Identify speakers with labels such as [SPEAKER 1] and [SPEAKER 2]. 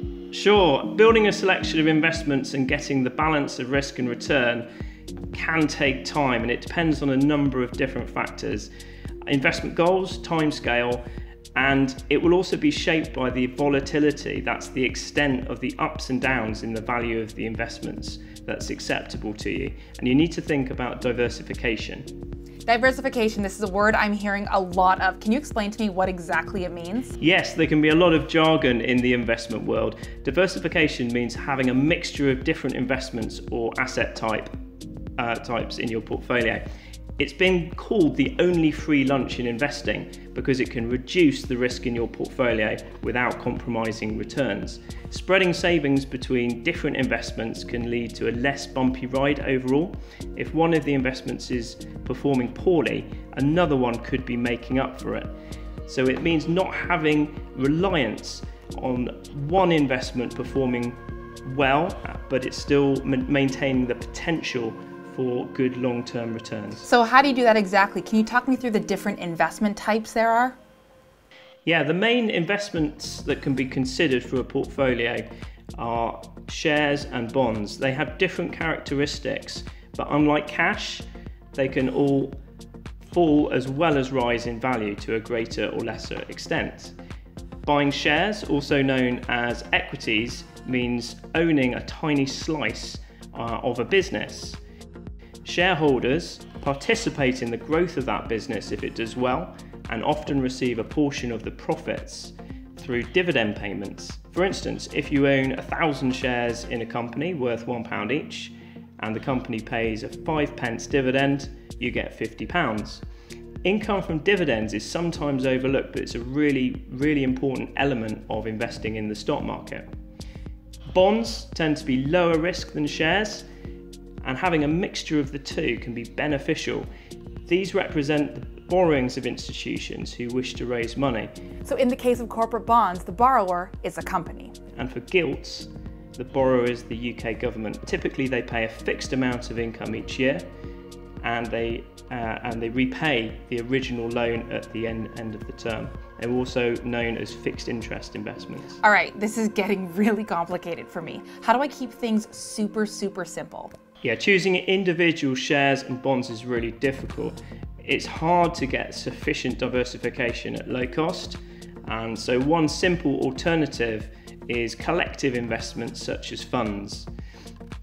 [SPEAKER 1] Sure, building a selection of investments and getting the balance of risk and return can take time and it depends on a number of different factors. Investment goals, time scale, and it will also be shaped by the volatility, that's the extent of the ups and downs in the value of the investments that's acceptable to you. And you need to think about diversification.
[SPEAKER 2] Diversification, this is a word I'm hearing a lot of. Can you explain to me what exactly it means?
[SPEAKER 1] Yes, there can be a lot of jargon in the investment world. Diversification means having a mixture of different investments or asset type uh, types in your portfolio. It's been called the only free lunch in investing because it can reduce the risk in your portfolio without compromising returns. Spreading savings between different investments can lead to a less bumpy ride overall. If one of the investments is performing poorly, another one could be making up for it. So it means not having reliance on one investment performing well, but it's still maintaining the potential for good long-term returns.
[SPEAKER 2] So how do you do that exactly? Can you talk me through the different investment types there are?
[SPEAKER 1] Yeah, the main investments that can be considered for a portfolio are shares and bonds. They have different characteristics, but unlike cash, they can all fall as well as rise in value to a greater or lesser extent. Buying shares, also known as equities, means owning a tiny slice uh, of a business. Shareholders participate in the growth of that business if it does well and often receive a portion of the profits through dividend payments. For instance, if you own a thousand shares in a company worth £1 each and the company pays a 5 pence dividend, you get £50. Income from dividends is sometimes overlooked, but it's a really, really important element of investing in the stock market. Bonds tend to be lower risk than shares and having a mixture of the two can be beneficial. These represent the borrowings of institutions who wish to raise money.
[SPEAKER 2] So in the case of corporate bonds, the borrower is a company.
[SPEAKER 1] And for gilts, the borrower is the UK government. Typically they pay a fixed amount of income each year and they uh, and they repay the original loan at the end, end of the term. They're also known as fixed interest investments.
[SPEAKER 2] All right, this is getting really complicated for me. How do I keep things super, super simple?
[SPEAKER 1] Yeah, choosing individual shares and bonds is really difficult. It's hard to get sufficient diversification at low cost. And so one simple alternative is collective investments such as funds.